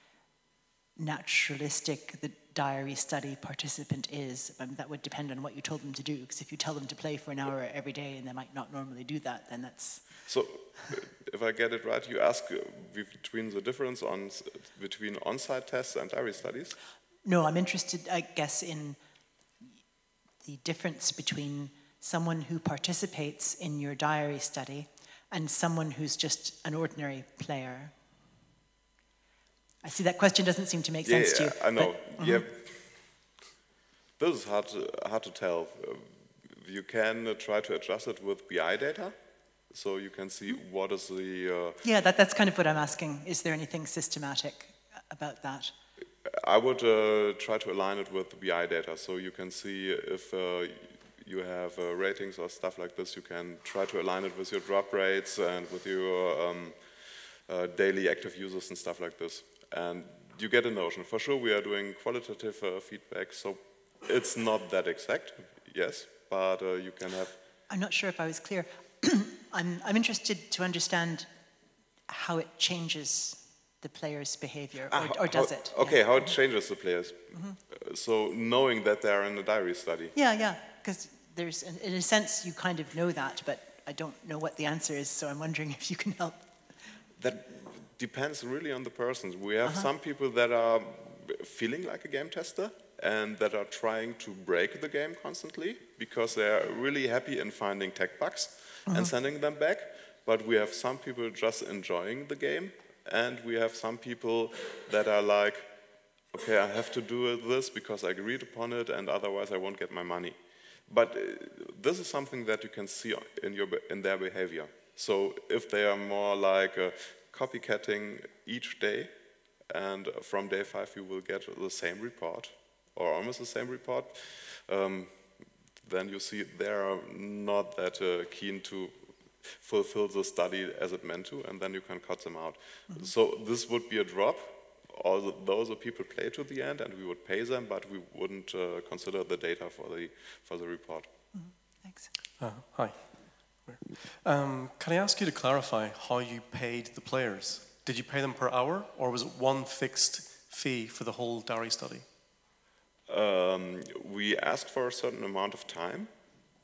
naturalistic the diary study participant is. That would depend on what you told them to do, because if you tell them to play for an hour every day and they might not normally do that, then that's... So, if I get it right, you ask uh, between the difference on between on-site tests and diary studies? No, I'm interested, I guess, in the difference between someone who participates in your diary study and someone who's just an ordinary player. I see that question doesn't seem to make yeah, sense to you. I know. But, mm -hmm. Yeah, this is hard to, hard to tell. Uh, you can uh, try to adjust it with BI data, so you can see mm-hmm. what is the. Uh, yeah, that, that's kind of what I'm asking. Is there anything systematic about that? I would uh, try to align it with the BI data, so you can see if uh, you have uh, ratings or stuff like this. You can try to align it with your drop rates and with your um, daily active users and stuff like this and you get a notion. For sure, we are doing qualitative uh, feedback, so it's not that exact, yes, but uh, you can have. I'm not sure if I was clear. I'm, I'm interested to understand how it changes the player's behavior, Ah, or, how- or does how- it? Okay, Yeah. how it changes the players. Uh, So knowing that they're in a diary study. Yeah, yeah, because there's, in, in a sense, you kind of know that, but I don't know what the answer is, so I'm wondering if you can help. That depends really on the persons. We have Uh-huh. some people that are feeling like a game tester and that are trying to break the game constantly because they are really happy in finding tech bugs Uh-huh. and sending them back. But we have some people just enjoying the game, and we have some people that are like, okay, I have to do this because I agreed upon it, and otherwise I won't get my money. But uh, this is something that you can see in, your, in their behavior. So if they are more like uh, copycatting each day, and from day five you will get the same report, or almost the same report, um, then you see they are not that uh, keen to fulfill the study as it meant to, and then you can cut them out. So this would be a drop. All the, those are people play to the end, and we would pay them, but we wouldn't uh, consider the data for the for the report. Thanks. Uh, hi. Um, can I ask you to clarify how you paid the players? Did you pay them per hour, or was it one fixed fee for the whole diary study? Um, we ask for a certain amount of time,